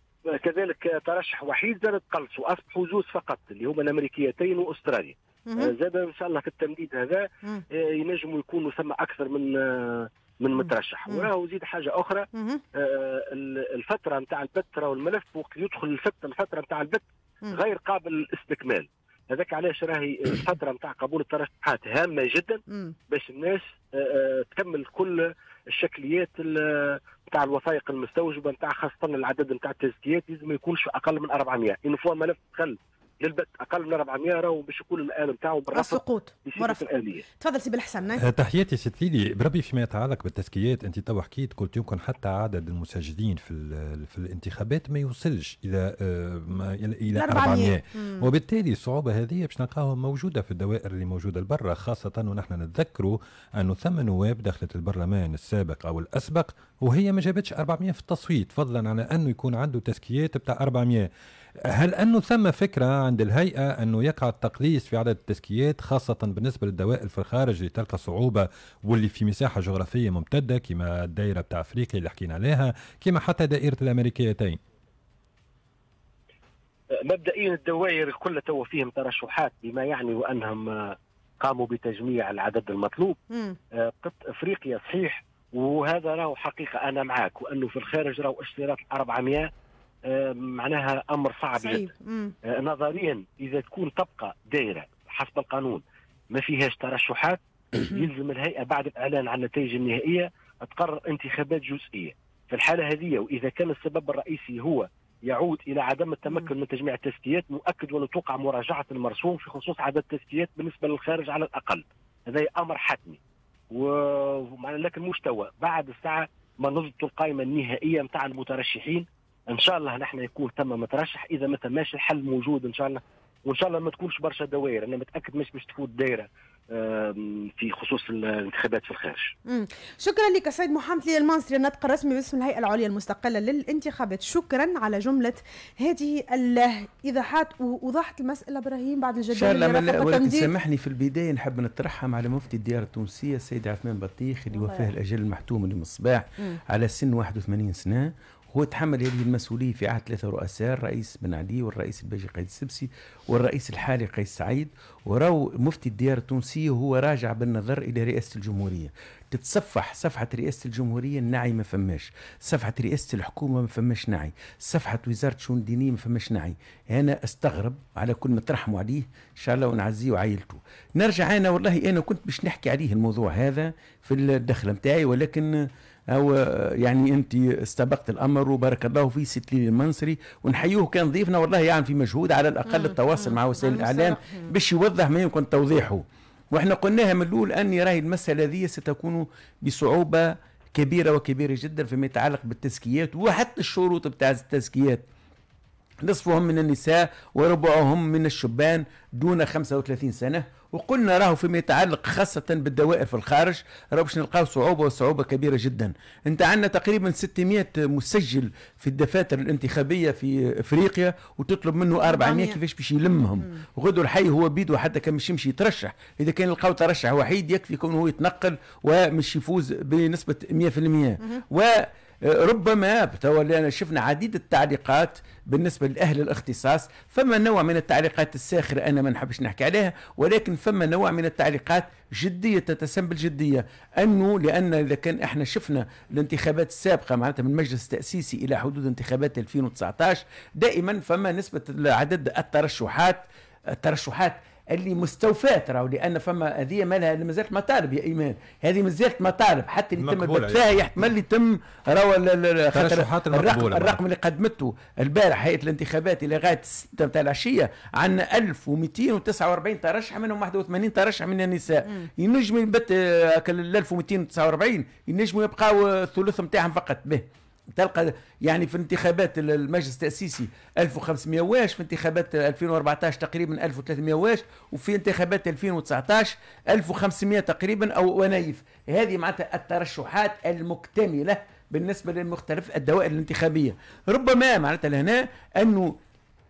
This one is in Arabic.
كذلك ترشح وحيد زاد قلص واصبحوا زوز فقط اللي هما الأمريكيتين وأستراليا. زاد إن شاء الله في التمديد هذا. آه، ينجموا يكونوا ثم أكثر من آه، من مترشح. وراهو زيد حاجة أخرى. آه، الفترة نتاع البت راهو الملف وقت يدخل الفترة الفترة نتاع البت. غير قابل للاستكمال هذاك علاش راهي الفترة نتاع قبول الترشحات هامة جدا. باش الناس آه، آه، تكمل كل الشكليات ال- نتاع الوثائق المستوجبة نتاع خاصة العدد نتاع التزكيات لازم ما يكونش أقل من 400 ان فوا ملف دخل للبت أقل من 400 راهو باش يكون المآل نتاعو بالرفض. السقوط تفضل سي بالحسن تحياتي ست ليلي بربي فيما يتعلق بالتزكيات أنت تو حكيت قلت يمكن حتى عدد المسجلين في ال- في الانتخابات ما يوصلش إلى آه، ما- إلى إلى 400 مم. وبالتالي الصعوبة هذه باش نلقاها موجودة في الدوائر اللي موجودة لبرا خاصة ونحن نتذكروا أنه ثم نواب دخلت البرلمان السابق أو الأسبق وهي ما جابتش 400 في التصويت فضلا عن أنه يكون عنده تزكيات بتاع 400 هل أنه ثم فكرة عند الهيئة أنه يقع التقليص في عدد التزكيات خاصة بالنسبة للدوائر في الخارج اللي تلقى صعوبة واللي في مساحة جغرافية ممتدة كما الدائرة بتاع أفريقيا اللي حكينا عليها كما حتى دائرة الأمريكيتين مبدئيا الدوائر كلها تو فيهم ترشحات بما يعني وانهم آه، قاموا بتجميع العدد المطلوب. آه، قط أفريقيا صحيح وهذا راهو حقيقة أنا معك وأنه في الخارج راهو اشتراط 400 آه، معناها أمر صعب جدا. آه، نظريا إذا تكون تبقى دائره حسب القانون ما فيهاش ترشحات يلزم الهيئة بعد الإعلان عن النتائج النهائية تقرر انتخابات جزئية. في الحالة هذه وإذا كان السبب الرئيسي هو يعود إلى عدم التمكن من تجميع التزكيات مؤكد وان توقع مراجعة المرسوم في خصوص عدد التزكيات بالنسبة للخارج على الأقل. هذا أمر حتمي. و- لكن مستوى بعد الساعة ما نضبط القائمة النهائية نتاع المترشحين إن شاء الله نحن يكون ثم مترشح. إذا ما تماش الحل موجود إن شاء الله. وإن شاء الله ما تكونش برشا دوائر. أنا متأكد مش باش تفوت دائره آم، في خصوص الانتخابات في الخارج. مم. شكرا لك سيد محمد. لي المنصري الناطق الرسمي باسم الهيئة العليا المستقلة للانتخابات. شكرا على جملة هذه الإيضاحات. ووضحت المسألة إبراهيم بعد ان الجدول شاء الله اللي ولكن التمديد. سامحني في البداية نحب نترحم على مفتي الديار التونسية السيد عثمان بطيخ اللي وفاه الأجل المحتوم لمصباح مم. على سن 81 سنة. هو تحمل هذه المسؤولية في عهد ثلاثة رؤساء الرئيس بن علي والرئيس الباجي قيد السبسي والرئيس الحالي قيس سعيد. وراو مفتي الديار التونسية وهو راجع بالنظر إلى رئاسة الجمهورية. تتصفح صفحة رئاسة الجمهورية النعي ما فماش. صفحة رئاسة الحكومة ما فماش نعي. صفحة وزارة الشؤون الدينية ما فماش نعي. أنا أستغرب على كل ما ترحموا عليه إن شاء الله ونعزيه وعائلته. نرجع أنا والله أنا كنت باش نحكي عليه الموضوع هذا في الدخلة متاعي ولكن أو يعني أنت استبقت الأمر وبارك الله في ست ليلى المنصري ونحيوه كان ضيفنا والله يعني في مجهود على الأقل مم. التواصل. مع وسائل. مم. باش يوضح ما يمكن توضيحه وإحنا قلناها من الأول ان راهي المسألة هذه ستكون بصعوبة كبيرة وكبيرة جدا فيما يتعلق بالتزكيات وحتى الشروط بتاع التزكيات نصفهم من النساء وربعهم من الشبان دون 35 سنة وقلنا راهو فيما يتعلق خاصة بالدوائر في الخارج راهو باش نلقاو صعوبة وصعوبة كبيرة جدا. انت عندنا تقريبا 600 مسجل في الدفاتر الانتخابية في إفريقيا وتطلب منه 400 400. كيفاش باش يلمهم. غدو الحي هو بيدو حتى كان مش يمشي يترشح. إذا كان يلقاو ترشح وحيد يكفي يكون هو يتنقل ومش يفوز بنسبة 100% و ربما تولي أنا شفنا عديد التعليقات بالنسبة لأهل الاختصاص فما نوع من التعليقات الساخرة أنا ما نحبش نحكي عليها ولكن فما نوع من التعليقات جدية تتسم بالجدية. أنه لأن إذا كان إحنا شفنا الانتخابات السابقة معناتها من مجلس تأسيسي إلى حدود انتخابات 2019 دائما فما نسبة عدد الترشحات الترشحات اللي مستوفاة راهو لأن فما هذه مالها ما زالت مطالب يا إيمان. هذه ما زالت مطالب حتى اللي تم البت فيها. يحتمل يتم راهو ال- ال- خاطر الترشحات الرقم, المقبولة الرقم اللي قدمته البارح هيئة الانتخابات إلى غاية 6 نتاع العشية عندنا 1249 ترشح منهم 81 ترشح من النساء. ينجم يبت ال 1249 ينجموا يبقاو الثلث نتاعهم فقط به. تلقى يعني في انتخابات المجلس التأسيسي 1500 واش في انتخابات 2014 تقريبا 1300 واش وفي انتخابات 2019 1500 تقريبا أو ونايف. هذه معناتها الترشحات المكتملة بالنسبة لمختلف الدوائر الانتخابية. ربما معناتها لهنا أنه